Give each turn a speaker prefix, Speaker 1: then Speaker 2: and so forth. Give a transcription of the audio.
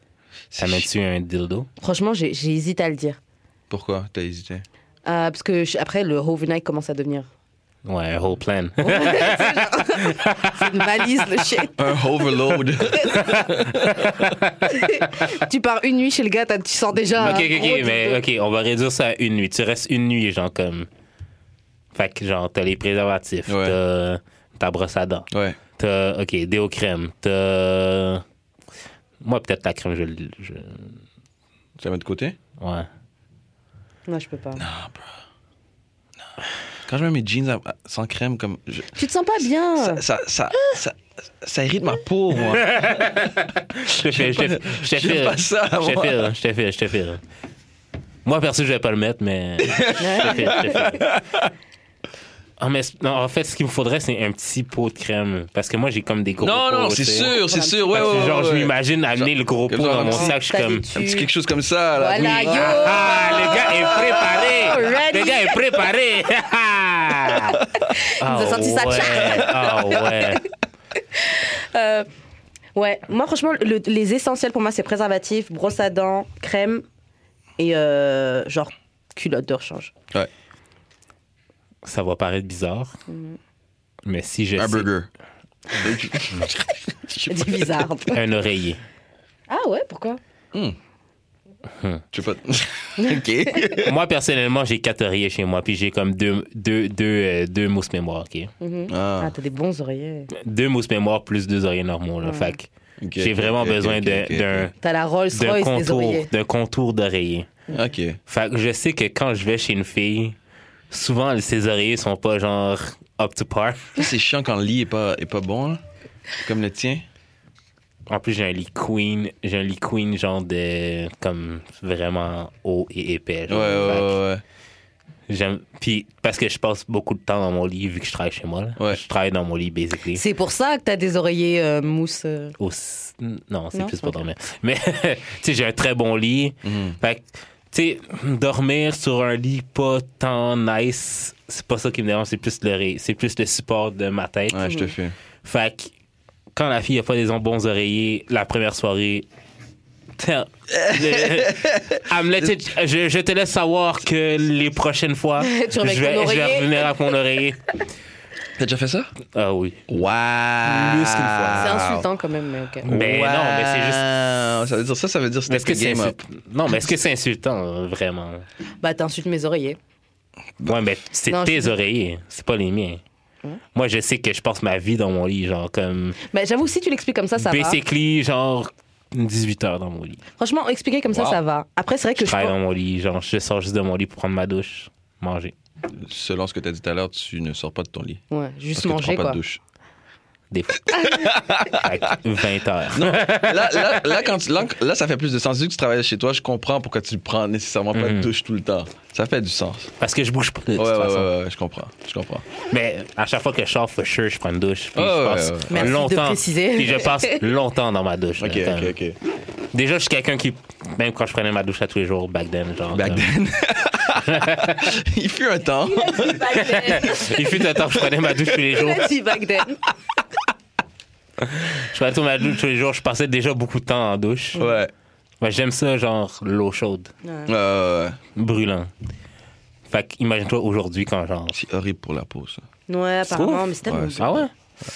Speaker 1: Ça met-tu un dildo?
Speaker 2: Franchement, j'ai- j'hésite à le dire.
Speaker 3: Pourquoi T'as hésité
Speaker 2: Euh, parce que je- après, le overnight commence à devenir.
Speaker 1: Ouais, un whole plan.
Speaker 2: C'est une valise, le shit.
Speaker 3: Un overload.
Speaker 2: tu pars une nuit chez le gars, t'as- tu sens déjà.
Speaker 1: ok,
Speaker 2: un
Speaker 1: ok,
Speaker 2: gros
Speaker 1: ok, mais
Speaker 2: dildo.
Speaker 1: ok, Ah, on va réduire ça à une nuit. Tu restes une nuit, genre comme. Fait que, genre, t'as les préservatifs,
Speaker 3: Ouais.
Speaker 1: t'as ta brosse à dents,
Speaker 3: ouais.
Speaker 1: t'as, ok, déo crème, t'as. Moi, peut-être la crème, je. l- je...
Speaker 3: Tu la mets de côté
Speaker 1: Ouais.
Speaker 2: Non, je peux pas.
Speaker 3: Quand je mets mes jeans à- à- sans crème, comme. je-
Speaker 2: Tu te sens pas bien.
Speaker 3: Ça, ça, ça, ça, ça irrite ma peau, moi.
Speaker 1: Je te file, je te
Speaker 3: pas-
Speaker 1: file, je te
Speaker 3: j'aime
Speaker 1: file.
Speaker 3: pas ça,
Speaker 1: Je te
Speaker 3: moi.
Speaker 1: file, je te file, je te file. Moi, perso, je vais pas le mettre, mais. je te file, je te file. Ah, mais c'est- non, en fait, ce qu'il me faudrait, c'est un petit pot de crème. Parce que moi, j'ai comme des gros
Speaker 3: Non, non,
Speaker 1: pots, tu
Speaker 3: c'est
Speaker 1: sais.
Speaker 3: sûr, c'est sûr. Ouais,
Speaker 1: Parce que
Speaker 3: ouais,
Speaker 1: genre,
Speaker 3: ouais,
Speaker 1: je
Speaker 3: ouais.
Speaker 1: m'imagine amener le gros pot
Speaker 3: genre,
Speaker 1: dans mon
Speaker 3: un
Speaker 1: sac, je suis comme.
Speaker 3: Un petit quelque chose comme ça. Là.
Speaker 2: Voilà,
Speaker 3: Oui.
Speaker 2: yo.
Speaker 1: Ah, ah, le gars est préparé!
Speaker 2: Oh, Ready.
Speaker 1: Le gars est préparé! Ah,
Speaker 2: nous a sorti ça.
Speaker 1: ouais. Ah ouais!
Speaker 2: Euh, ouais, moi franchement, le- les essentiels pour moi, c'est préservatif, brosse à dents, crème et euh, genre culotte de rechange.
Speaker 1: Ça va paraître bizarre.
Speaker 2: Mm.
Speaker 1: Mais si je.
Speaker 3: Un
Speaker 1: sais-
Speaker 3: burger. Je sais
Speaker 2: Des
Speaker 3: pas-
Speaker 2: bizarres.
Speaker 1: Un oreiller.
Speaker 2: ah ouais, pourquoi
Speaker 3: je sais pas. ok.
Speaker 1: Moi, personnellement, j'ai quatre oreillers chez moi, puis j'ai comme deux, deux, deux, euh, deux mousses mémoire, OK?
Speaker 2: Mhm.
Speaker 3: Ah,
Speaker 2: Ah, t'as des bons oreillers.
Speaker 1: Deux mousses mémoire plus deux oreillers normaux,
Speaker 2: Mm.
Speaker 1: là. Fait que
Speaker 3: ok,
Speaker 1: j'ai vraiment
Speaker 3: ok,
Speaker 1: besoin
Speaker 3: ok,
Speaker 1: d'un-
Speaker 3: ok,
Speaker 1: d'un
Speaker 2: T'as la Rolls
Speaker 1: d'un
Speaker 2: Royce des
Speaker 1: contour,
Speaker 2: oreillers.
Speaker 1: d'un contour d'oreiller.
Speaker 3: Ok.
Speaker 1: Fait que je sais que quand je vais chez une fille, souvent, ses oreillers sont pas, genre, up to par.
Speaker 3: Ça, C'est chiant quand le lit est pas, est pas bon, là. Comme le tien.
Speaker 1: En plus, j'ai un lit queen. J'ai un lit queen, genre, de... Comme vraiment haut et épais.
Speaker 3: Ouais,
Speaker 1: genre.
Speaker 3: ouais,
Speaker 1: Fait que
Speaker 3: ouais.
Speaker 1: J'aime... Puis, parce que je passe beaucoup de temps dans mon lit, vu que je travaille chez moi, là.
Speaker 3: Ouais.
Speaker 1: Je travaille dans mon lit, basically.
Speaker 2: C'est pour ça que t'as des oreillers euh, mousse. euh.
Speaker 1: au s- Non, c'est
Speaker 2: Non,
Speaker 1: plus pour
Speaker 2: ok.
Speaker 1: dormir. Mais, tu sais, j'ai un très bon lit.
Speaker 3: Mhm.
Speaker 1: Fait que, tu sais, dormir sur un lit pas tant nice, c'est pas ça qui me dérange, c'est plus le, ré- c'est plus le support de ma tête.
Speaker 3: Ouais, je te fais.
Speaker 1: Fait que, quand la fille a pas des bons oreillers, la première soirée, tiens, le- I'm let it- je, je te laisse savoir que les prochaines fois,
Speaker 2: Tu
Speaker 1: je
Speaker 2: remets
Speaker 1: vais,
Speaker 2: ton
Speaker 1: je vais
Speaker 2: oreiller.
Speaker 1: revenir avec mon oreiller.
Speaker 3: T'as déjà fait ça?
Speaker 1: Ah oui.
Speaker 3: Waouh!
Speaker 1: Plus qu'une
Speaker 3: Ah.
Speaker 1: fois.
Speaker 2: C'est insultant quand même, mais ok.
Speaker 1: Mais non, mais c'est juste.
Speaker 3: Ça veut dire ça, ça veut dire
Speaker 1: Mais
Speaker 3: c'était
Speaker 1: est-ce que c'est
Speaker 3: game up.
Speaker 1: insu- Non, mais est-ce que c'est insultant, euh, vraiment?
Speaker 2: Bah, t'insultes mes oreillers.
Speaker 1: Ouais, mais c'est
Speaker 2: Non,
Speaker 1: tes
Speaker 2: je- Hein?
Speaker 1: oreillers, c'est pas les miens. Moi, je sais que je passe ma vie dans mon lit, genre comme.
Speaker 2: Mais Bah, j'avoue, si tu l'expliques comme ça, ça va.
Speaker 1: basically, genre 18 heures dans mon lit.
Speaker 2: Franchement, expliquer comme ça,
Speaker 3: Wow.
Speaker 2: ça va. Après, c'est vrai que
Speaker 1: Je
Speaker 2: je.
Speaker 1: travaille
Speaker 2: pense-
Speaker 1: dans mon lit, genre je sors juste de mon lit pour prendre ma douche, manger,
Speaker 3: Selon ce que t'as dit tout à l'heure, tu ne sors pas de ton lit.
Speaker 2: Ouais,
Speaker 3: Parce
Speaker 2: juste
Speaker 3: que tu prends
Speaker 2: manger,
Speaker 3: pas
Speaker 2: quoi.
Speaker 3: de douche.
Speaker 1: des fois. Fait que 20 heures.
Speaker 3: Là, là, là, quand tu- là, là, ça fait plus de sens. Vu que tu travailles chez toi, je comprends pourquoi tu prends nécessairement pas de
Speaker 1: Mhm.
Speaker 3: douche tout le temps. Ça fait du sens.
Speaker 1: Parce que je bouge pas de toute
Speaker 3: Ouais, ouais, ouais,
Speaker 1: façon.
Speaker 3: ouais, ouais, je comprends. Je comprends.
Speaker 1: Mais à chaque fois que je sors, for sure, je prends une douche. Puis
Speaker 3: Ouais,
Speaker 1: je
Speaker 3: ouais,
Speaker 1: passe
Speaker 3: ouais, ouais.
Speaker 2: Merci de
Speaker 1: longtemps.
Speaker 2: préciser.
Speaker 1: Puis je passe longtemps dans ma douche. là,
Speaker 3: Ok,
Speaker 1: comme-
Speaker 3: ok, ok.
Speaker 1: Déjà, je suis quelqu'un qui, même quand je prenais ma douche à tous les jours, back then, genre.
Speaker 3: Back
Speaker 1: comme-
Speaker 3: then. Il fut un temps.
Speaker 1: Il fut un temps que je prenais ma douche tous les jours.
Speaker 2: Vas-y, back then.
Speaker 1: Je prenais tout ma douche tous les jours. Je passais déjà beaucoup de temps en douche.
Speaker 3: Ouais. Ouais,
Speaker 1: Moi, j'aime ça, genre, l'eau chaude,
Speaker 3: ouais, ouais.
Speaker 1: brûlant. Fait que, imagine-toi aujourd'hui quand, genre.
Speaker 3: C'est horrible pour la peau, ça.
Speaker 2: Ouais, apparemment, mais c'est tellement.
Speaker 3: Ouais, c'est-
Speaker 1: Ah ouais?
Speaker 3: Mais